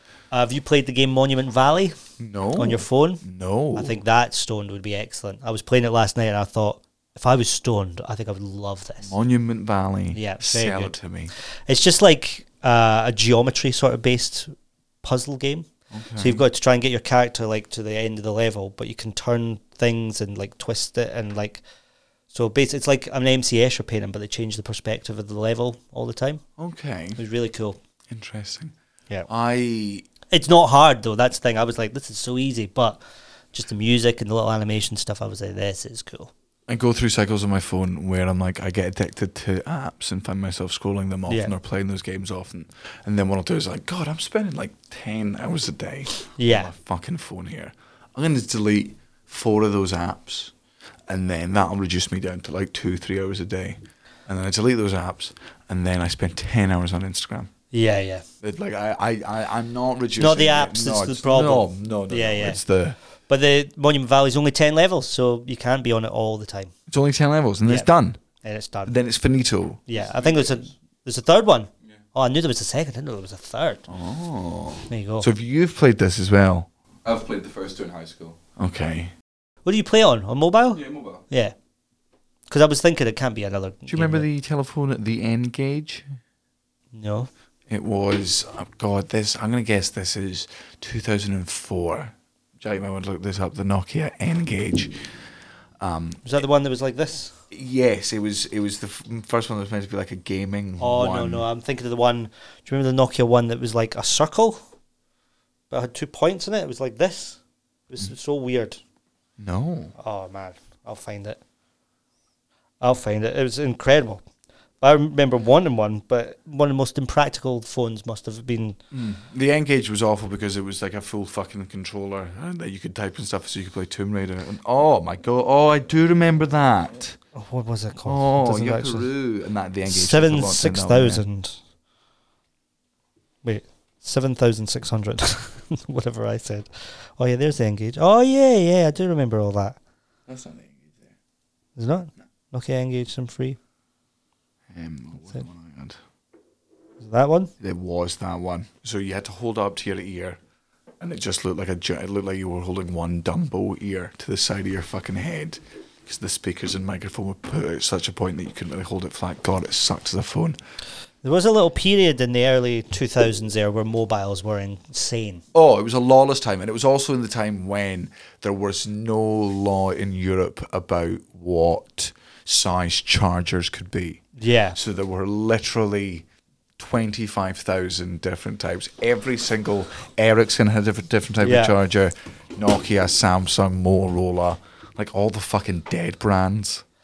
have you played the game Monument Valley No. on your phone? No. I think that stoned would be excellent. I was playing it last night and I thought, if I was stoned, I think I would love this. Monument Valley. Yeah, very sell it good. to me. It's just like uh, a geometry sort of based puzzle game. So you've got to try and get your character like to the end of the level, but you can turn things and like twist it and like. So basically, it's like an MC Escher painting, but they change the perspective of the level all the time. Okay, It was really cool. interesting. Yeah, I it's not hard though. That's the thing. I was like, this is so easy, but just the music and the little animation stuff. I was like, this is cool. I go through cycles on my phone where I'm like I get addicted to apps and find myself scrolling them often Yeah. or playing those games often, and then what I'll do is like God, I'm spending like ten hours a day on Yeah. my fucking phone here. I'm going to delete four of those apps, and then that'll reduce me down to like two, three hours a day, and then I delete those apps, and then I spend ten hours on Instagram. Yeah, yeah. It, like I, I, I, I'm not reducing. the it. apps, No, it's the problem. No, no, no. Yeah, no, yeah. It's the. But the Monument Valley's only ten levels, so you can't be on it all the time, It's only ten levels, and it's Yeah. done. and it's done. Then it's finito. Yeah, I think there's a there's a third one. Oh, I knew there was a second. I didn't know there was a third. Oh, there you go. So if you've played this as well, I've played the first two in high school. okay. what do you play on on mobile? Yeah, mobile. Yeah, because I was thinking it can't be another. Do you remember the telephone at the end gauge? No. It was oh God. This I'm gonna guess this is 2004. Jack, you might want to look this up. The Nokia N gauge. Was that the one that was like this? Yes, it was. It was the f- first one that was meant to be like a gaming. Oh one. no, no, I'm thinking of the one. Do you remember the Nokia one that was like a circle, but had two points in it? It was like this. It was so weird. no. Oh man, I'll find it. I'll find it. It was incredible. I remember wanting one, but one of the most impractical phones must have been The N gauge was awful because it was like a full fucking controller and that you could type and stuff, so you could play Tomb Raider. And oh my God! Oh, I do remember that. Oh, what was it called? Oh, Doesn't actually- Yahoo! And that the N gauge. was a lot seven to six know, yeah. thousand. Wait, seven thousand six hundred. Whatever I said. Oh yeah, there's the engage. Oh yeah, yeah, I do remember all that. That's not the English there. Is it not? Okay, engage some free. Um, what was the it. one I had? Is it that one? It was that one. So you had to hold up to your ear, and it just looked like a. gi- It looked like you were holding one dumbo ear to the side of your fucking head. 'Cause because the speakers and microphone were put at such a point that you couldn't really hold it flat. God, it sucked as a phone. There was a little period in the early 2000s there where mobiles were insane. Oh, it was a lawless time, and it was also in the time when there was no law in Europe about what size chargers could be. Yeah. So there were literally 25,000 different types. Every single Ericsson had a different, different type Yeah. of charger. Nokia, Samsung, Motorola, like all the fucking dead brands.